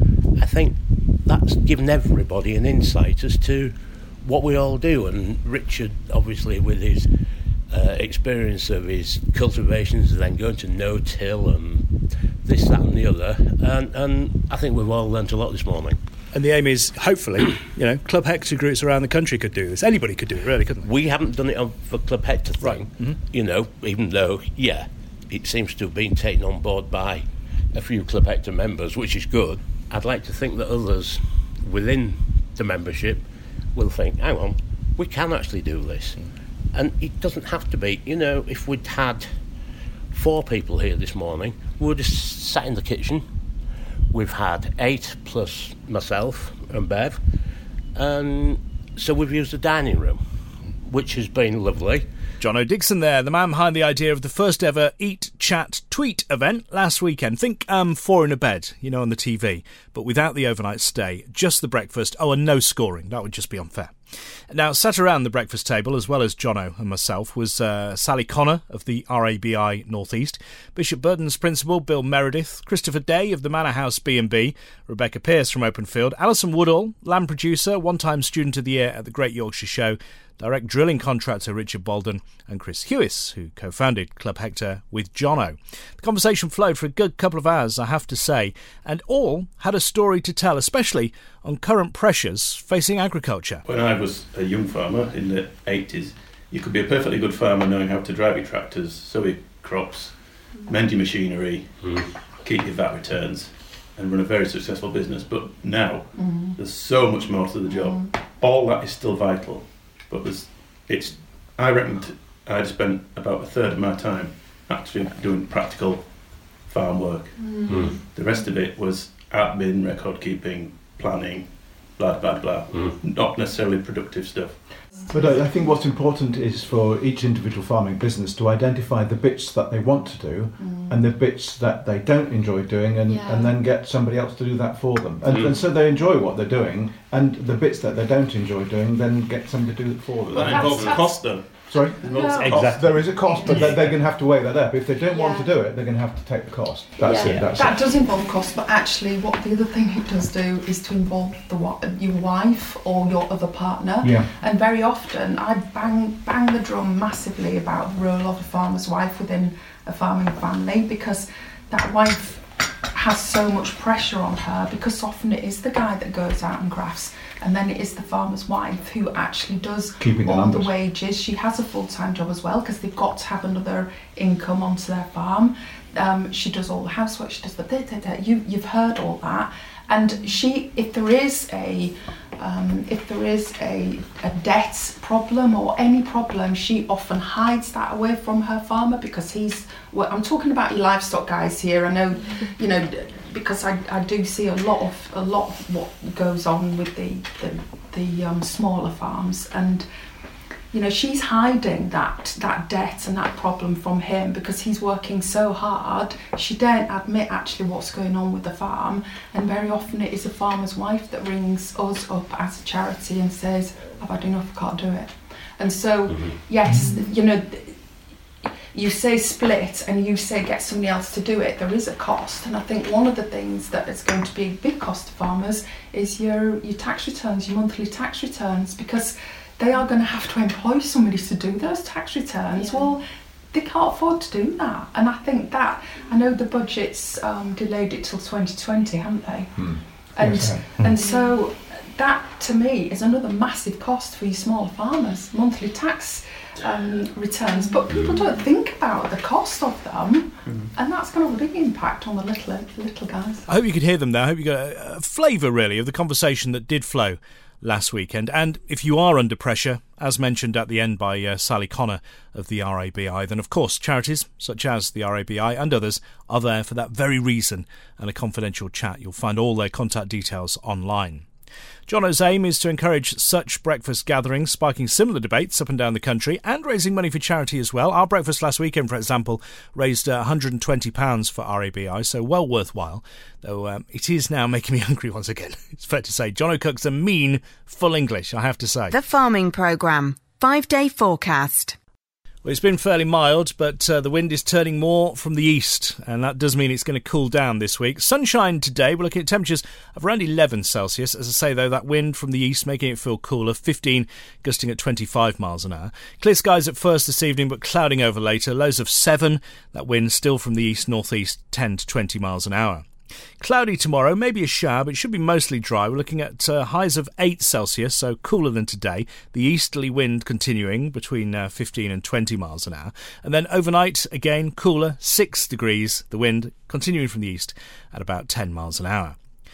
I think that's given everybody an insight as to what we all do. And Richard, obviously, with his uh, experience of his cultivations, and then going to no-till and this, that, and the other, and, and I think we've all learnt a lot this morning. And the aim is, hopefully, you know, Club Hector groups around the country could do this. Anybody could do it, really, couldn't they? We haven't done it on for Club Hector thing, right. mm-hmm. you know, even though, yeah, it seems to have been taken on board by a few Club Hector members, which is good. I'd like to think that others within the membership will think, hang on, we can actually do this. And it doesn't have to be, you know, if we'd had four people here this morning, we would have sat in the kitchen. We've had eight plus myself and Bev. And so we've used the dining room, which has been lovely. Jono Dixon there, the man behind the idea of the first ever Eat, Chat, Tweet event last weekend. Think um, four in a bed, you know, on the TV, but without the overnight stay, just the breakfast. Oh, and no scoring. That would just be unfair. Now, sat around the breakfast table, as well as Jono and myself, was uh, Sally Connor of the RABI Northeast, Bishop Burton's principal Bill Meredith, Christopher Day of the Manor House B&B, Rebecca Pierce from Openfield, Alison Woodall, lamb producer, one-time student of the year at the Great Yorkshire Show, direct drilling contractor Richard Bolden, and Chris Hewis, who co founded Club Hector with Jono. The conversation flowed for a good couple of hours, I have to say, and all had a story to tell, especially on current pressures facing agriculture. When I was a young farmer in the 80s, you could be a perfectly good farmer knowing how to drive your tractors, sow your crops, mend your machinery, mm. keep your VAT returns, and run a very successful business. But now mm. there's so much more to the job. Mm. All that is still vital, but there's it's. I reckon I'd spent about a third of my time actually doing practical farm work. Mm. The rest of it was admin, record keeping, planning, blah blah blah. Mm. Not necessarily productive stuff. But I, think what's important is for each individual farming business to identify the bits that they want to do mm. and the bits that they don't enjoy doing, and, yeah. and then get somebody else to do that for them. And, mm. and, so they enjoy what they're doing, and the bits that they don't enjoy doing, then get somebody to do it for them. That involves cost, though. Sorry? No. Exactly. There is a cost, but they're, they're going to have to weigh that up. If they don't yeah. want to do it, they're going to have to take the cost. That's yeah. it. That's that it. does involve cost, but actually, what the other thing it does do is to involve the your wife or your other partner. Yeah. And very often, I bang bang the drum massively about the role of a farmer's wife within a farming family because that wife has so much pressure on her because often it is the guy that goes out and grafts and then it is the farmer's wife who actually does Keeping all the, the wages. She has a full time job as well because they've got to have another income onto their farm. Um, she does all the housework. She does the da, da, da. You you've heard all that, and she if there is a um, if there is a, a debt problem or any problem, she often hides that away from her farmer because he's. Well, I'm talking about your livestock guys here. I know, you know, because I, I do see a lot of a lot of what goes on with the the, the um, smaller farms and you know she's hiding that that debt and that problem from him because he's working so hard she daren't admit actually what's going on with the farm and very often it is a farmer's wife that rings us up as a charity and says I've had enough I can't do it and so mm-hmm. yes you know you say split and you say get somebody else to do it, there is a cost. And I think one of the things that is going to be a big cost to farmers is your, your tax returns, your monthly tax returns, because they are going to have to employ somebody to do those tax returns. Yeah. Well, they can't afford to do that. And I think that, I know the budget's um, delayed it till 2020, haven't they? Hmm. And, yes, hmm. and so that to me is another massive cost for your smaller farmers, monthly tax um, returns, but people don't think about the cost of them, mm. and that's going to have a big impact on the little little guys. I hope you could hear them there. I hope you got a, a flavour really of the conversation that did flow last weekend. And if you are under pressure, as mentioned at the end by uh, Sally Connor of the RABI, then of course charities such as the RABI and others are there for that very reason and a confidential chat. You'll find all their contact details online. Jono's aim is to encourage such breakfast gatherings, sparking similar debates up and down the country and raising money for charity as well. Our breakfast last weekend, for example, raised uh, £120 for RABI, so well worthwhile. Though um, it is now making me hungry once again. It's fair to say. Jono cooks a mean full English, I have to say. The Farming Programme. Five day forecast. Well, it's been fairly mild, but uh, the wind is turning more from the east, and that does mean it's going to cool down this week. Sunshine today, we're looking at temperatures of around 11 Celsius. As I say, though, that wind from the east making it feel cooler, 15 gusting at 25 miles an hour. Clear skies at first this evening, but clouding over later. Lows of 7, that wind still from the east northeast, 10 to 20 miles an hour. Cloudy tomorrow, maybe a shower, but it should be mostly dry. We're looking at uh, highs of 8 Celsius, so cooler than today. The easterly wind continuing between uh, 15 and 20 miles an hour. And then overnight, again, cooler, 6 degrees. The wind continuing from the east at about 10 miles an hour.